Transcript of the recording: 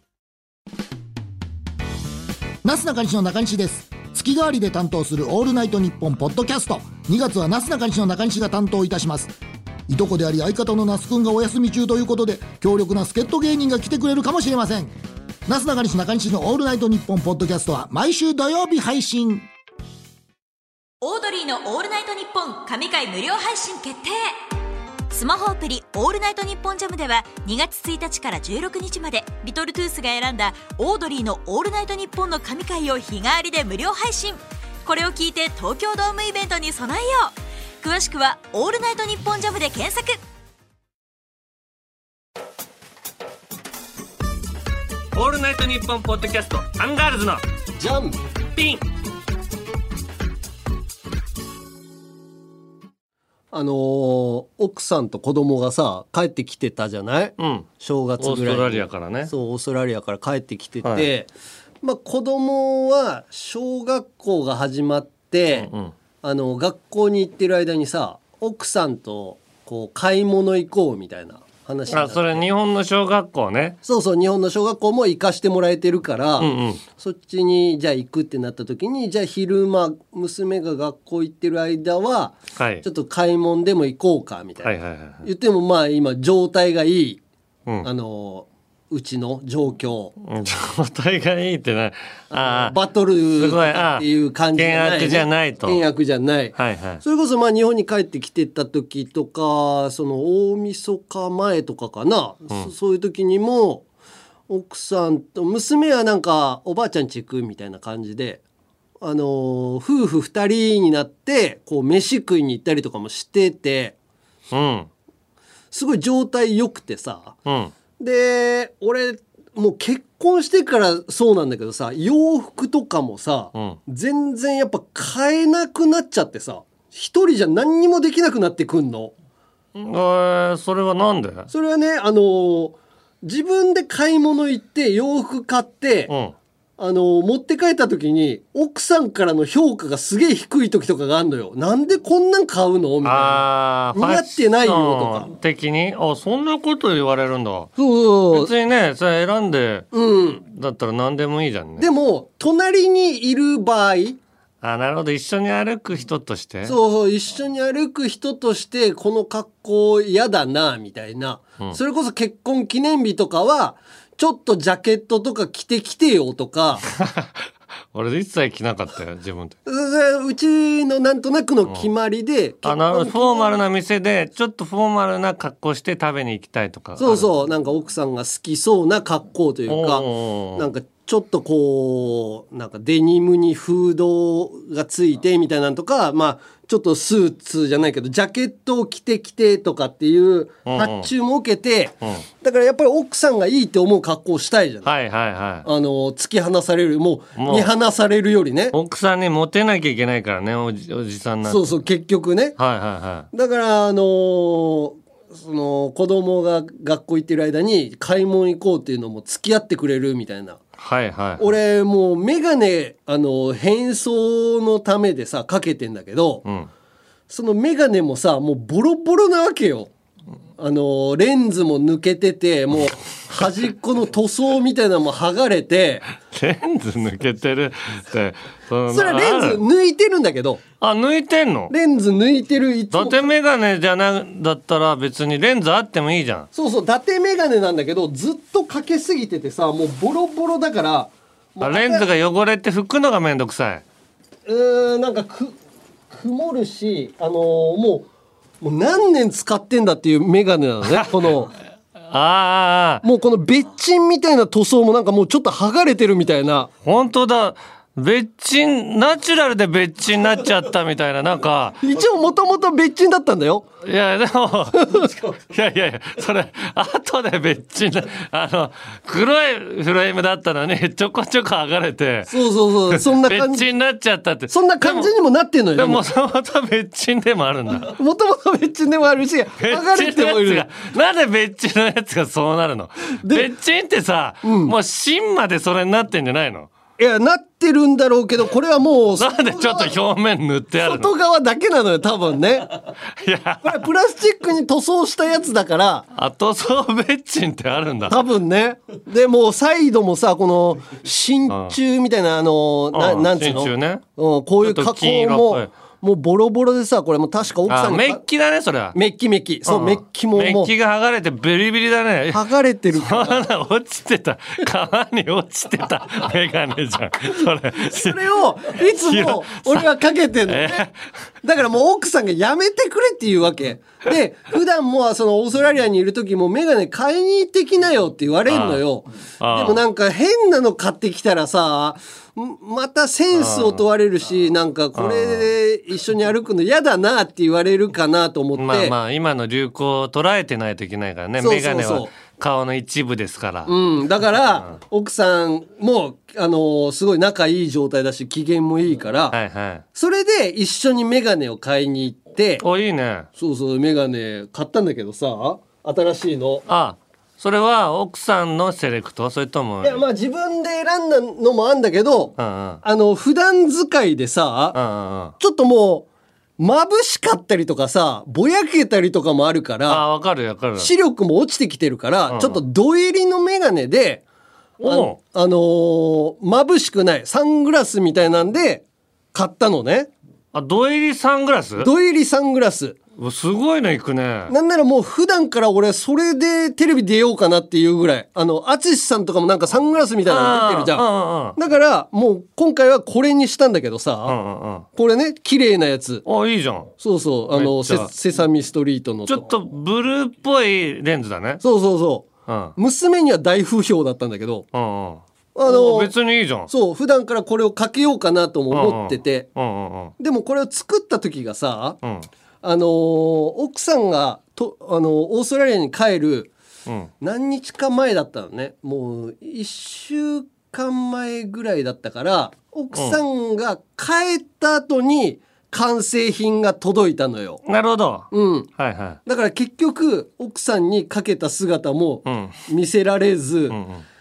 なすなかにしの中西です月替わりで担当する「オールナイトニッポン」ポッドキャスト2月はなすなかにしの中西が担当いたしますいとこであり相方の那須くんがお休み中ということで強力な助っ人芸人が来てくれるかもしれませんなすなかにし中西の「オールナイトニッポン」ポッドキャストは毎週土曜日配信オードリーの「オールナイトニッポン」神回無料配信決定スマホアプリ「オールナイトニッポンジャムでは2月1日から16日までリトルトゥースが選んだオードリーの「オールナイトニッポン」の神回を日替わりで無料配信これを聞いて東京ドームイベントに備えよう詳しくは「オールナイトニッポンジャムで検索オールナイトニッポンポッドキャストアンガールズのじゃんピンあのー奥さんと子供がさ帰ってきてたじゃない、うん正月オーぐスらいにトラリアからねそうオーストラリアから帰ってきてて、はいまあ子供は小学校が始まって、うんうんあの学校に行ってる間にさ奥さんとこう買い物行こうみたいな話になっあてそれ日本の小学校ねそうそう日本の小学校も行かしてもらえてるから、うんうんそっちにじゃあ行くってなった時にじゃあ昼間娘が学校行ってる間ははいちょっと買い物でも行こうかみたいな、はいはいはいはい言ってもまあ今状態がいい、うんあのうちの状況うん状態がいいってなああ バトルすごいああっていう感じ 険悪じゃないと険悪じゃない、はいはいそれこそまあ日本に帰ってきてた時とかその大晦日前とかかな、そそういう時にも奥さんと娘はなんかおばあちゃん家行くみたいな感じで、あのー夫婦2人になってこう飯食いに行ったりとかもしててうんすごい状態良くてさうんで俺もう結婚してからそうなんだけどさ洋服とかもさ、うん全然やっぱ買えなくなっちゃってさ一人じゃ何にもできなくなってくんの。えー、それはなんでうそれはねあのー自分で買い物行って洋服買って、んあのー持って帰った時に奥さんからの評価がすげえ低い時とかがあるのよ。なんでこんなん買うのみたいな。ああ似合ってないよとか的にあそんなこと言われるんだそうそう別にねそれ選んでうん。だったら何でもいいじゃんねでも隣にいる場合あなるほど一緒に歩く人としてうそうそう一緒に歩く人としてこの格好嫌だなみたいな、それこそ結婚記念日とかはちょっとジャケットとか着てきてよとか俺一切着なかったよ自分でうううちのなんとなくの決まりで、あなるほど 結フ婚ォーマルな店でちょっとフォーマルな格好して食べに行きたいとかそうそうなんか奥さんが好きそうな格好というかおーなんかちょっとこうなんかデニムにフードがついてみたいなのとかまあちょっとスーツじゃないけどジャケットを着てきてとかっていううん発注も受けて、んだからやっぱり奥さんがいいって思う格好をしたいじゃない、はいはいはいあの突き放されるもうもう見放されるよりね奥さんにモテなきゃいけないからねおじおじさんになんてそうそう結局ねはいはいはだからあのーその子供が学校行ってる間に買い物行こうっていうのも付き合ってくれるみたいないはいはい俺もうメガネあの変装のためでさかけてんだけど、んそのメガネもさもうボロボロなわけよあのレンズも抜けててもう端っこの塗装みたいなのも剥がれてレンズ抜けてるって そそれはレンズズ抜いてるんだけどあ抜いてんのレンズ抜いてるいつ伊も達メガネじゃなだったら別にレンズあってもいいじゃんそうそう伊達メガネなんだけどずっとかけすぎててさもうボロボロだからもあうレンズが汚れて拭くのがめんどくさい。うーんなんかく曇るし、あのーもうもう何年使ってんだっていう眼鏡なの ねこのああ、もうこの別鎮みたいな塗装もなんかもうちょっと剥がれてるみたいな本当だ。別鎮、ナチュラルで別鎮になっちゃったみたいな、なんか、一応もともと別鎮だったんだよいや、でも、いやいやいや、それ、後で別鎮な、あの、黒いフレームだったのに、ちょこちょこ剥がれて、そうそう そうそんな感別じ鎮になっちゃったって。そんな感じにもなってんのよでも、もともと別鎮でもあるんだ。もともと別鎮でもあるし剥がれ別て鎮ものいやるつが、なんで別鎮のやつがそうなるの別鎮ってさ、もう芯までそれになってんじゃないのいやなってるんだろうけどこれはもうなんでちょっと表面塗ってあるの外側だけなのよ多分ねいやこれプラスチックに塗装したやつ だから後装ベッチンってあるんだ多分ねでもうサイドもさこの真鍮みたいなあのなうんなんつうの、真鍮ねうん、こういうちょ加っと金色っ工ぽいももうボロボロでさこれもう確か奥さあんがメッキだねそれはメッキメッキそうメッキもメもッうキが剥がれてビリビリだね 剥がれてるからあら落ちてた川に落ちてたメガネじゃんそれそれをいつも俺はかけてんのね。だからもう奥さんがやめてくれっていうわけ。で、普段もそのオーストラリアにいる時もメガネ買いに行ってきなよって言われんのよ。でああもなんか変なの買ってきたらさ、んまたセンスを問われるし、なんかこれで一緒に歩くの嫌だなって言われるかなと思って。まあまあ今の流行を捉えてないといけないからねそうそメうガネそうは顔の一部ですから、うん、だから奥さんも、あのすごい仲いい状態だし機嫌もいいから、はいはいそれで一緒にメガネを買いに行って、おいいねそうそう、メガネ買ったんだけどさ、新しいの。あそれは奥さんのセレクトそれともいや、まあ自分で選んだのもあんだけど、うんうあんの、普段使いでさ、うんうんうんちょっともう、眩しかったりとかさ、ぼやけたりとかもあるから、あわかるわかる視力も落ちてきてるから、ちょっと土入りのメガネで、あおうあのー眩しくない、サングラスみたいなんで、買ったのね。あ土入りサングラス土入りサングラス。うわすごいの行くねなんならもう普段から俺それでテレビ出ようかなっていうぐらい。あの、淳さんとかもなんかサングラスみたいなの出てるじゃん。あだからもう今回はこれにしたんだけどさ、うんうんうんうんこれね、綺麗なやつ。うんあいいじゃんそうそう、あめの、っちセゃセサミストリートのちょっ。とブルーっぽいレンズだねそうそうそう。うん娘には大不評だったんだけど、うんうんあの、別にいいじゃんそう、普段からこれをかけようかなとも思ってて、うんうんうんでもこれを作った時がさ、うんあのー奥さんがと、あのーオーストラリアに帰るうん何日か前だったのねもう1週間前ぐらいだったから奥さんが帰った後に完成品が届いたのよ。なるほどうん、はいはいだから結局奥さんにかけた姿もうん見せられず、うんうん